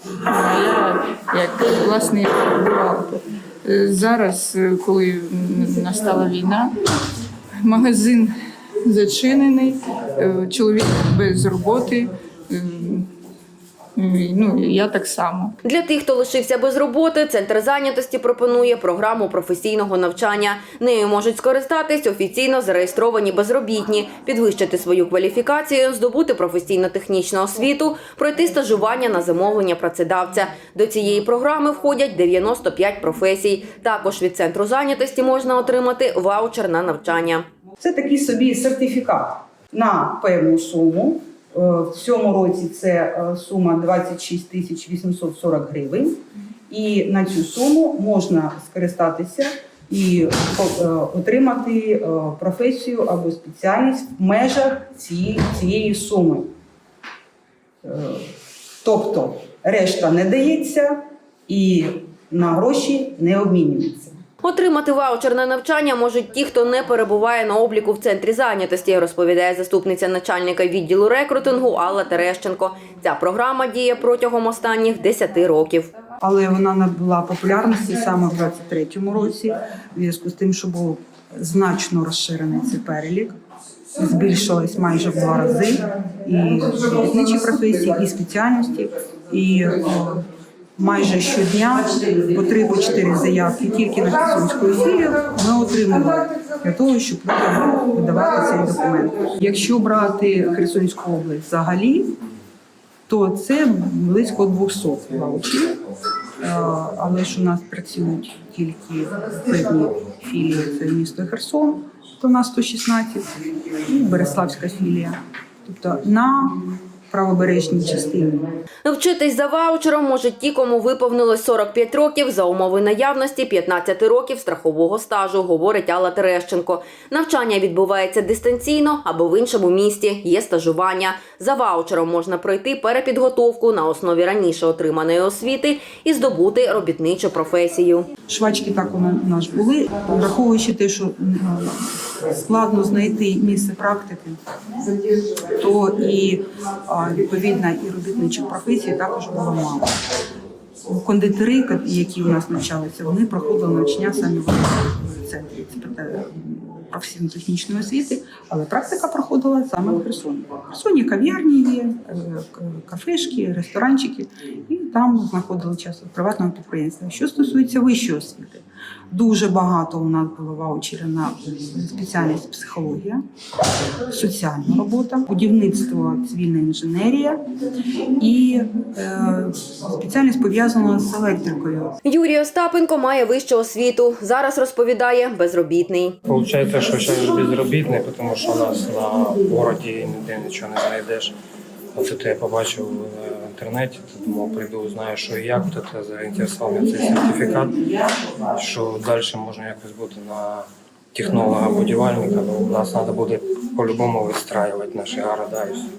а я як власний бухгалтер. Е, Зараз, е, коли настала війна, магазин зачинений, е, чоловік без роботи. Ну, я так само. Для тих, хто лишився без роботи, центр зайнятості пропонує програму професійного навчання. Нею можуть скористатись офіційно зареєстровані безробітні, підвищити свою кваліфікацію, здобути професійно-технічну освіту, пройти стажування на замовлення працедавця. До цієї програми входять 95 професій. Також від центру зайнятості можна отримати ваучер на навчання. Це такий собі сертифікат на певну суму. Е, В цьому році це е, сума 26 тисяч 840 гривень. І на цю суму можна скористатися і е, отримати професію або спеціальність в межах цієї, суми. Тобто решта не дається і на гроші не обмінюється. Отримати ваучер на навчання можуть ті, хто не перебуває на обліку в центрі зайнятості, розповідає заступниця начальника відділу рекрутингу Алла Терещенко. Ця програма діє протягом останніх 10 років. але вона набула популярності саме в 23-му році, в зв'язку з тим, що був значно розширений цей перелік. Збільшилось майже в два рази і робітничі професії, і спеціальності, і майже щодня по три по чотири заявки тільки на Херсонську філію ми отримували для того, щоб видавати цей документ. Якщо брати Херсонську область взагалі, то це близько 200 ваучерів. Е, Але ж у нас працюють тільки певні філії, це місто Херсон, то у нас 116, і Береславська філія. Тобто на правобережній частині. Вчитись за ваучером можуть ті, кому виповнилось 45 років за умови наявності 15 років страхового стажу, говорить Алла Терещенко. Навчання відбувається дистанційно або в іншому місті. Є стажування. За ваучером можна пройти перепідготовку на основі раніше отриманої освіти і здобути робітничу професію. Швачки так у нас були, враховуючи те, що складно знайти місце практики, то і а, відповідно і робітничих професій також було мало. Кондитери, які у нас навчалися, вони проходили навчання самі в центрі професійно-технічної освіти, але практика проходила саме в Херсоні. В Херсоні кав'ярні є, е, кафешки, ресторанчики, і там знаходили час приватного підприємства. Що стосується вищої освіти, дуже багато у нас було ваучерів на спеціальність психологія, соціальна робота, будівництво, цивільна інженерія і е, спеціальність пов'язана з електрикою. Юрій Остапенко має вищу освіту. Зараз розповідає безробітний. Получається, що зараз безробітний, тому що у нас на городі ніде нічого не знайдеш. Оце то я побачив в інтернеті, то думав, прийду, знаю, що і як, то це заінтересував мене цей сертифікат, що далі можна якось бути на технолога будівельника, бо у нас треба буде по-любому вистраювати наші города.